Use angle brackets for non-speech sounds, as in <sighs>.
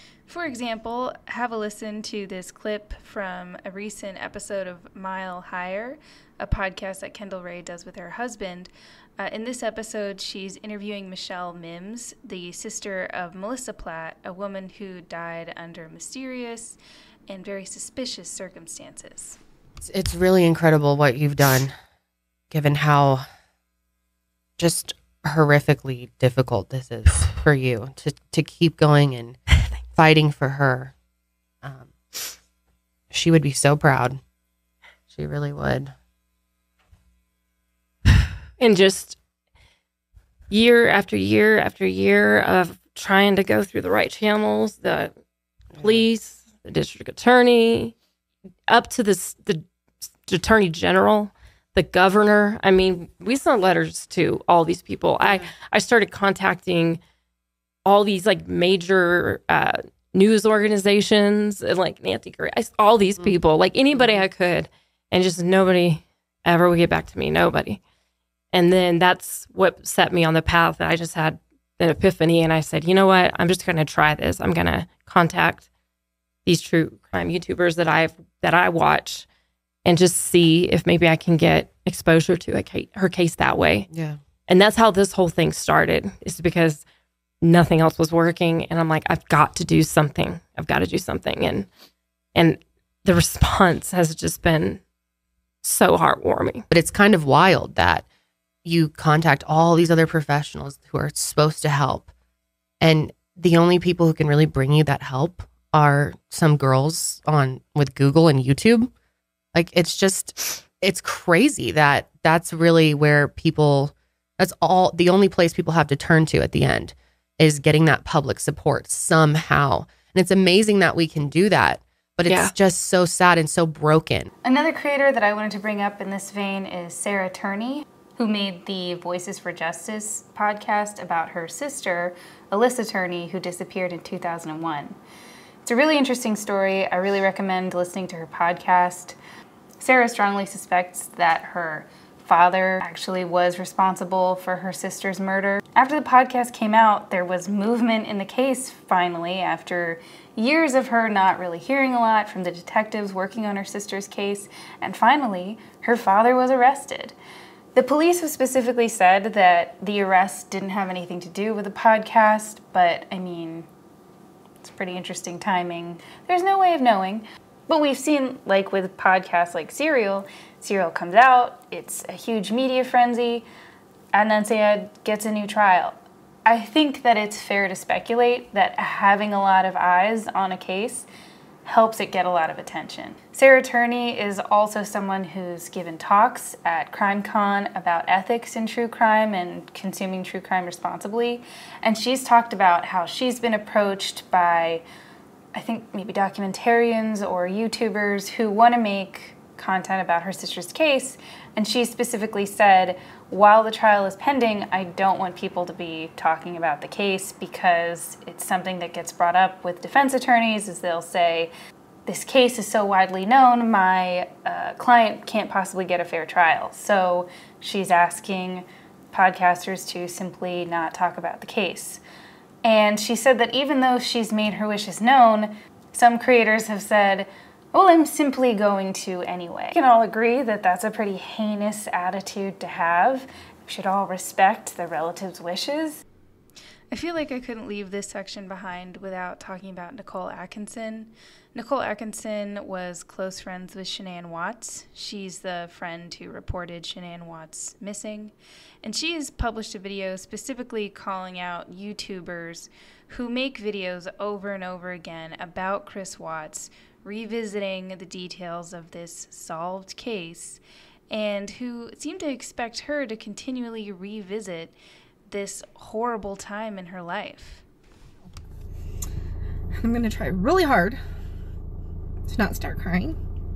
For example, have a listen to this clip from a recent episode of Mile Higher, a podcast that Kendall Rae does with her husband. Uh, in this episode, she's interviewing Michelle Mims, the sister of Melissa Platt, a woman who died under mysterious and very suspicious circumstances. It's, it's really incredible what you've done, given how just horrifically difficult this is for you to, to keep going and <laughs> fighting for her. Um, she would be so proud. She really would. <sighs> And just year after year after year of trying to go through the right channels, the police, the district attorney, up to this the attorney general, the governor. I mean, we sent letters to all these people. I I started contacting all these like major uh, news organizations and like Nancy Gray, all these people, like anybody I could, and just nobody ever would get back to me. Nobody. And then that's what set me on the path that I just had an epiphany, and I said, you know what? I'm just going to try this. I'm going to contact these true crime YouTubers that I've that I watch, and just see if maybe I can get exposure to a case, her case that way. Yeah. And that's how this whole thing started. Is because nothing else was working and i'm like i've got to do something i've got to do something and and the response has just been so heartwarming But it's kind of wild that you contact all these other professionals who are supposed to help. And the only people who can really bring you that help are some girls on with Google and YouTube. Like it's just it's crazy that that's really where people that's all the only place people have to turn to at the end is getting that public support somehow. And it's amazing that we can do that, but it's Yeah. just so sad and so broken. Another creator that I wanted to bring up in this vein is Sarah Turney, who made the Voices for Justice podcast about her sister, Alyssa Turney, who disappeared in 2001. It's a really interesting story. I really recommend listening to her podcast. Sarah strongly suspects that her father actually was responsible for her sister's murder. After the podcast came out, there was movement in the case finally after years of her not really hearing a lot from the detectives working on her sister's case, and finally, her father was arrested. The police have specifically said that the arrest didn't have anything to do with the podcast, but I mean, it's pretty interesting timing. There's no way of knowing. But we've seen, like with podcasts like Serial, Serial comes out, it's a huge media frenzy, Adnan Syed gets a new trial. I think that it's fair to speculate that having a lot of eyes on a case helps it get a lot of attention. Sarah Turney is also someone who's given talks at CrimeCon about ethics in true crime and consuming true crime responsibly. And she's talked about how she's been approached by, I think, maybe documentarians or YouTubers who want to make content about her sister's case. And she specifically said, while the trial is pending, I don't want people to be talking about the case because it's something that gets brought up with defense attorneys as they'll say, this case is so widely known, my uh, client can't possibly get a fair trial. So she's asking podcasters to simply not talk about the case. And she said that even though she's made her wishes known, some creators have said, well, I'm simply going to anyway. We can all agree that that's a pretty heinous attitude to have. We should all respect the relative's wishes. I feel like I couldn't leave this section behind without talking about Nickole Atkinson. Nickole Atkinson was close friends with Shanann Watts. She's the friend who reported Shanann Watts missing. And she has published a video specifically calling out YouTubers who make videos over and over again about Chris Watts revisiting the details of this solved case and who seem to expect her to continually revisit this horrible time in her life. I'm going to try really hard to not start crying.